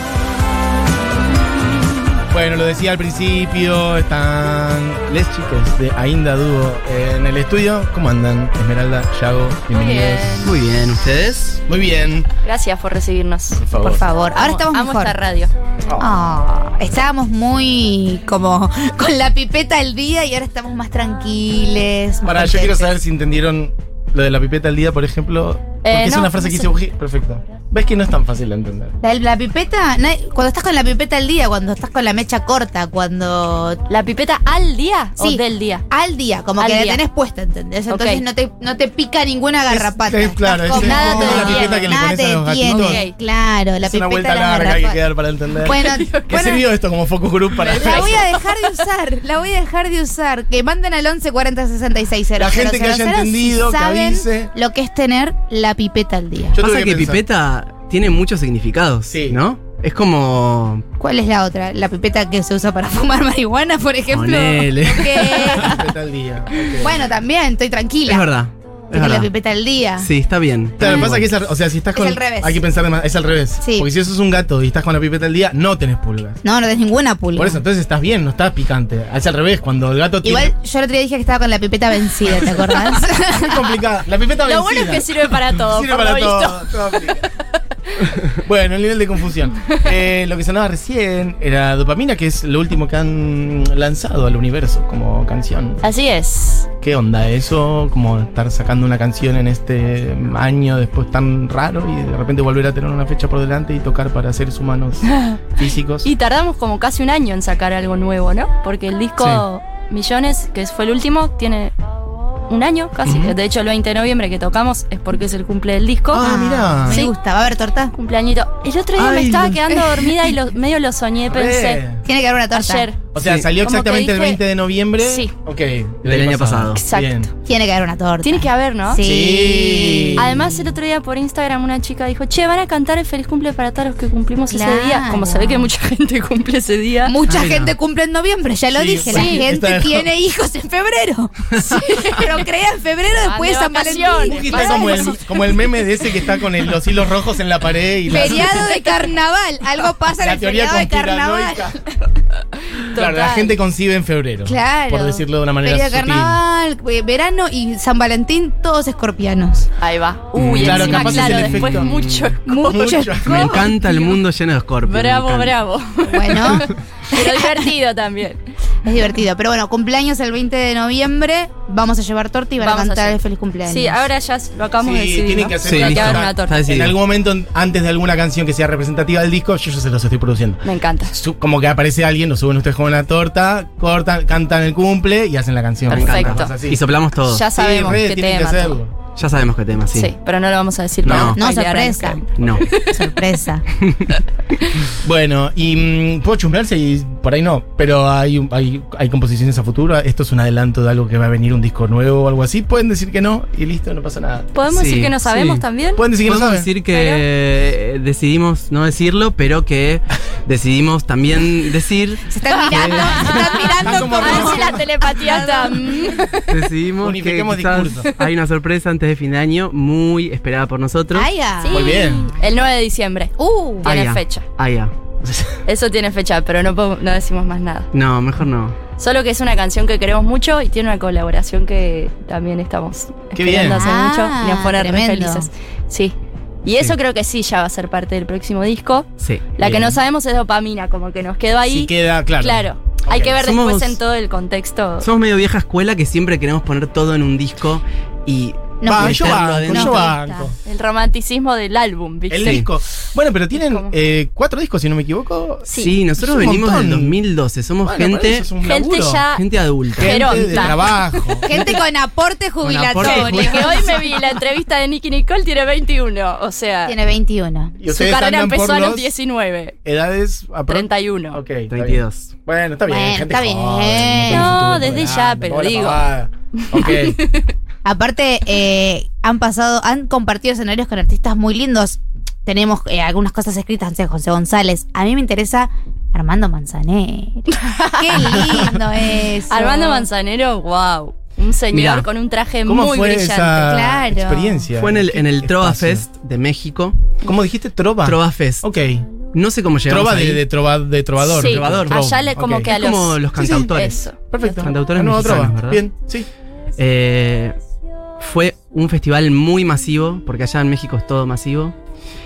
Bueno, lo decía al principio, están les chicos de Ainda Dúo en el estudio. ¿Cómo andan? Esmeralda, Yago, bienvenidos. Muy bien, ¿ustedes? Muy bien. Gracias por recibirnos. Por favor. favor. Ahora Amo- estamos amo mejor. esta radio. Ah, estábamos muy como con la pipeta el día y ahora estamos más tranquiles. más Para, yo quiero contentos. saber si entendieron lo de la pipeta al día, por ejemplo. Porque Eh, es no, una frase no que sé. hice Bují. Perfecto. ¿Ves que no es tan fácil de entender? La, la pipeta, na- cuando estás con la pipeta al día, cuando estás con la mecha corta, cuando... ¿La pipeta al día Sí. o del día? Al día, como Al que día. la tenés puesta, ¿entendés? Entonces Ok. no, te, no te pica ninguna garrapata. es claro, Estás es- como- es Nada como te la detiene. pipeta que le Nada pones a te los detiene. gatitos. Claro, la es pipeta una vuelta de las larga que garrapatas. quedar para entender. Bueno, ¿Qué bueno, sirvió esto como focus group para La voy a dejar de usar, la voy a dejar de usar. Que manden al 11 40 66 La gente que haya 000, entendido, que saben avise. lo que es tener la pipeta al día. Yo tuve Pasa que, pensar. pipeta tiene muchos significados, Sí. ¿no? Es como... ¿Cuál es la otra? ¿La pipeta que se usa para fumar marihuana, por ejemplo? Ponele. Que- Pipeta al día. ok. bueno, también, estoy tranquila. Es verdad. Es Tener la verdad. pipeta al día. Sí, está bien. Claro, Está pasa que bien. es al, o sea, si estás Es con. al revés. Hay que pensar de más. Es al revés. Sí. Porque si sos un gato y estás con la pipeta al día, no tenés pulgas. No, no des ninguna pulga. Por eso, entonces estás bien, no estás picante. Es al revés, cuando el gato tiene. Igual yo el otro día dije que estaba con la pipeta vencida, ¿te acordás? Es muy complicada. La pipeta Lo bueno es que vencida. sirve para todo. Sirve por para lo todo. visto. todo aplica. bueno, el nivel de confusión. Eh, lo que sonaba recién era Dopamina, que es lo último que han lanzado al universo como canción. Así es. ¿Qué onda eso? Como estar sacando una canción en este año después tan raro y de repente volver a tener una fecha por delante y tocar para seres humanos físicos. Y tardamos como casi un año en sacar algo nuevo, ¿no? Porque el disco Millones, que fue el último, tiene un año casi. Ujú. De hecho, el 20 de noviembre que tocamos es porque es el cumple del disco. Ah, mirá. Me Sí. gusta, ¿va a haber torta? Cumpleañito. El otro día me Ay, estaba lo- quedando dormida y lo- medio lo soñé, pensé. Re. Tiene que haber una torta. Ayer. Eh. O sea, Sí. salió Como que exactamente el dije- 20 de noviembre. Sí. Ok. Del año pasado. Exacto. Bien. Tiene que haber una torta. Tiene que haber, ¿no? Sí. Sí. Además, el otro día por Instagram una chica dijo, che, van a cantar el feliz cumple para todos los que cumplimos ese Claro. día. Como se ve que mucha gente cumple ese día. Mucha Ay, no. gente cumple en noviembre, ya lo Sí, sí, dije. La está de gente tiene hijos en febrero. Pero crea en febrero Van después Ah, de de San vacaciones, Valentín. Está Pasa como por el, como el meme de ese que está con el- los hilos rojos en la pared y la, Feriado de carnaval. Algo pasa en la el teoría feriado de carnaval. conspiranoica. Claro, la Total. gente concibe en febrero. Claro. Por decirlo de una manera Feriado de sutil. carnaval, eh, verano y San Valentín, todos escorpianos. Ahí va. Uy, Claro, encima, capaz es claro, el después efecto. mucho. Mucho. Me encanta el mundo lleno de escorpios. me Bravo, encanta. bravo. Bueno, Pero divertido también. es divertido. Pero bueno, cumpleaños el 20 de noviembre. Vamos a llevar torta y van Vamos a a cantar hacer. el feliz cumpleaños. Sí, ahora ya lo acabamos Sí, de decidir. tienen ¿no? que hacer Ah, Sí, Tiene que listo. haber una Está torta. En decidido. algún momento, antes de alguna canción que sea representativa del disco, yo, yo se los estoy produciendo. Me encanta. Su- como que aparece alguien, lo suben ustedes con una torta, cortan, cantan el cumple y hacen la canción. Me encanta. Perfecto. Cosas así. Y soplamos todo. Ya Ya, sabemos Sí, re, qué tienen tema. que todo. hacerlo. sabemos qué tema, sí. Sí. pero no lo vamos a decir. No. para No, spoilear a sorpresa. Instagram. No. Sorpresa. Bueno, y mm, puedo chumbearse y por ahí no, pero hay, un- hay, hay composiciones a futuro. Esto es un adelanto de algo que va a venir un disco nuevo o algo así. Pueden decir que no y listo, no pasa nada. ¿Podemos Sí, decir que no sabemos sí. Pues, también? Pueden decir que no Podemos saben. decir que eh, decidimos no decirlo, pero que decidimos también decir. Se están mirando, se están mirando Están como como, A ver si la telepatía está. Decidimos que Unifiquemos quizás discursos. hay una sorpresa antes de fin de año muy esperada por nosotros. Ay, ah. Sí. Muy bien. El 9 de diciembre. Uh, Tiene Aya. fecha. Aya. Eso tiene fecha, pero no, podemos- no decimos más nada. No, mejor no. Solo que es una canción que queremos mucho y tiene una colaboración que también estamos Qué bien. esperando hace Ah, mucho y nos pone re tremendo. felices. Sí. Y eso Sí. creo que sí ya va a ser parte del próximo disco. Sí. La Bien. que no sabemos es dopamina, como que nos quedó ahí. Si queda claro. Claro. Hay Ok. que ver Somos- después en todo el contexto. Somos medio vieja escuela que siempre queremos poner todo en un disco y. No Va, me yo gusta. banco, No yo me banco. gusta. El romanticismo del álbum, ¿viste? El disco. Bueno, pero tienen Como- eh, cuatro discos, si no me equivoco. Sí, Sí, nosotros es un venimos del montón. 2012. Somos Bueno, por gente. eso es un Gente laburo. ya- Gente adulta. Gen- Gente de Geronta. trabajo. gente con aporte aporte jubilatorio. Que hoy me vi la entrevista de Nicky Nicole, tiene 21. O sea, Tiene 21. Y su ustedes carrera andan por empezó a los los 19, Edades apro- 31. Ok, está 32. bien. Bueno, está bien. Bueno, gente está bien. joven, tiene No, futuro desde por ya, delante, pero bola digo. pavada. Ok. Aparte, eh, han pasado, han compartido escenarios con artistas muy lindos. Tenemos eh, algunas cosas escritas, no sé, José González. A mí me interesa Armando Manzanero. Qué lindo es. Armando Manzanero, wow. Un señor Mirá, con un traje ¿Cómo muy fue brillante. esa claro. experiencia? Fue en el, ¿Qué en el Trova espacio? Fest de México. ¿Cómo dijiste? Trova. Trova Fest. Ok. No sé cómo llegamos Trova ahí. de, de trova- de trovador. Sí, trovador, allá le- como ok. que a Es como los Sí, sí, cantautores. Eso. Perfecto. Cantautores Ah, no, mexicanos, trova. ¿verdad? Bien, sí. Eh, fue un festival muy masivo, porque allá en México es todo masivo.